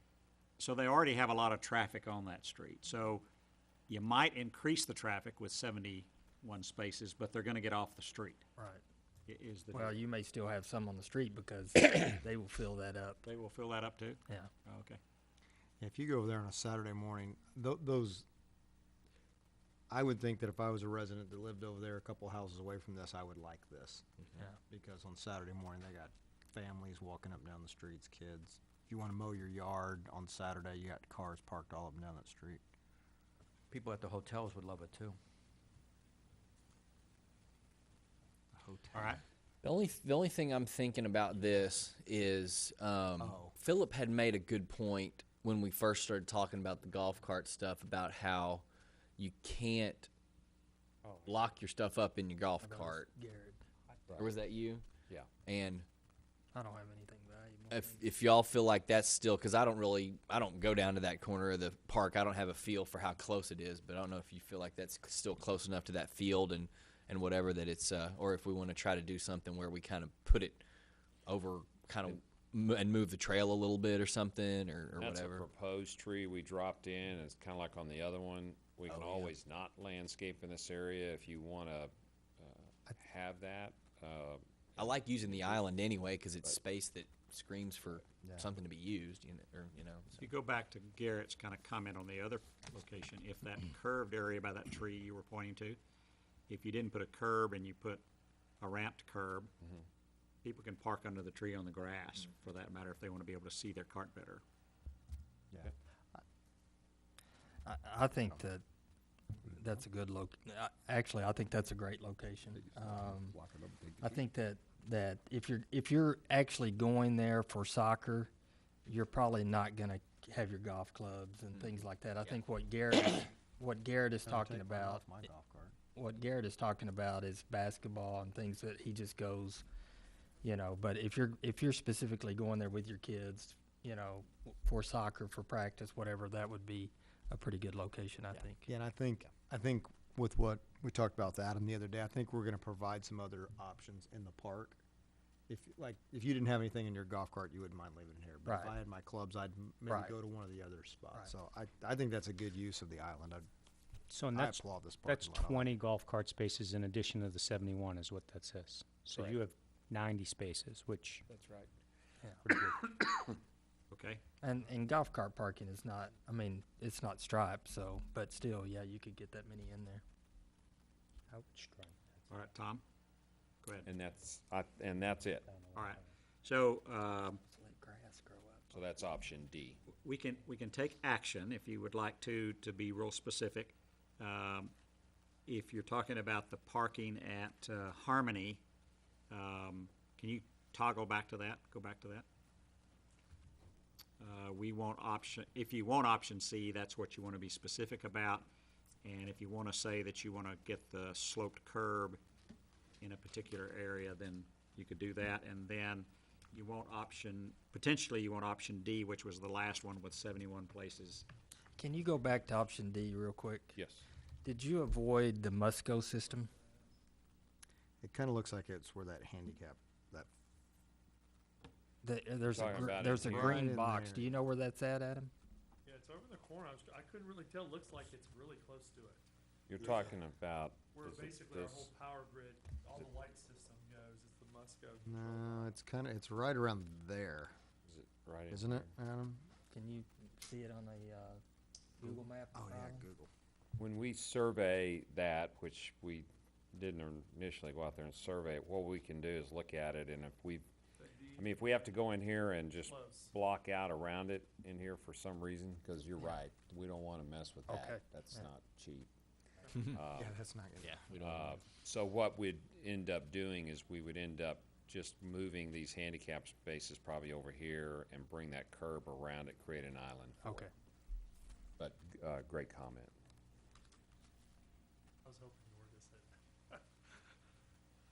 So they already have a lot of traffic on that street. So you might increase the traffic with seventy-one spaces, but they're gonna get off the street, right. i- is the, Well, you may still have some on the street because they will fill that up. they will fill that up too? Yeah. Okay. If you go over there on a Saturday morning, tho- those, I would think that if I was a resident that lived over there a couple houses away from this, I would like this. Yeah. Because on Saturday morning, they got families walking up and down the streets, kids. If you wanna mow your yard on Saturday, you got cars parked all up and down that street. People at the hotels would love it too. All right. The only the only thing I'm thinking about this is um, Oh. Philip had made a good point when we first started talking about the golf cart stuff about how you can't Oh. lock your stuff up in your golf That was cart. Garrett. Or was that you? Yeah. And I don't have anything valuable. if if y'all feel like that's still because I don't really I don't go down to that corner of the park. I don't have a feel for how close it is, but I don't know if you feel like that's c- still close enough to that field and and whatever that it's uh, or if we want to try to do something where we kind of put it over kind of m- and move the trail a little bit or something or, or That's a whatever. proposed tree we dropped in, it's kinda like on the other one, we can always not landscape in this area if you wanna, uh, have that, uh, I like using the island anyway because it's space that screams for something to be used, you know, or you know. so. If you go back to Garrett's kind of comment on the other location, if that curved area by that tree you were pointing to, if you didn't put a curb and you put a ramped curb, people can park under the tree on the grass, for that matter, if they want to be able to see their cart better. Yeah. I, I think that that's a good loc. I- Actually, I think that's a great location. Um, I think that that if you're if you're actually going there for soccer, you're probably not gonna have your golf clubs Mm-hmm. and things like that. I think what Garrett is- what Garrett is talking about My golf cart. what Garrett is talking about is basketball and things that he just goes, you know. But if you're if you're specifically going there with your kids, you know, w- for soccer, for practice, whatever, that would be a pretty good location, I think. Yeah, and I think, I think with what we talked about with Adam the other day, I think we're gonna provide some other options in the park. If, like, if you didn't have anything in your golf cart, you wouldn't mind leaving it here, but if Right. I had my clubs, I'd m- maybe Right. go to one of the other spots, Right. so I, I think that's a good use of the island, I, So and I that's, applaud this parking that's lot. I like it. twenty golf cart spaces in addition to the seventy-one is what that says. So you have ninety spaces, which. That's Yeah. right. Pretty good. Okay? And and golf cart parking is not. I mean, it's not striped, so but still, yeah, you could get that many in there. All right, Tom? Go ahead. and that's, I, and that's it. All right. So, um, Let grass grow up. So that's option D. we can, we can take action if you would like to, to be real specific. Um, If you're talking about the parking at uh, Harmony, um, can you toggle back to that, go back to that? Uh, We want option, if you want option C, that's what you want to be specific about. And if you want to say that you want to get the sloped curb in a particular area, then you could do that. And then you want option, potentially you want option D, which was the last one with seventy-one places. Can you go back to option D real quick? Yes. Did you avoid the Musco system? It kinda looks like it's where that handicap, that, The, there's a Talking gr- about it there's a here. Right green in box. there. Do you know where that's at, Adam? Yeah, it's over the corner. I, was, I couldn't really tell. Looks like it's really close to it. You're talking about, Where is it basically our this, whole power grid, all the light system goes. It's the Musco. no, it's kinda, it's right around there, is it right? in isn't it, here? Adam? Can you see it on the uh, Google map? Oh, yeah, probably? Google. When we survey that, which we didn't initially go out there and survey it, what we can do is look at it and if we, I mean, if we have to go in here and just Close. block out around it in here for some reason, cause you're right, we don't wanna mess with Okay. that. That's not cheap. Yeah, that's not good. We don't Uh, So what we'd end up doing is we would end up just moving these handicap spaces probably over here and bring that curb around it, create an island. for it. Okay. But, uh, great comment. I was hoping you were going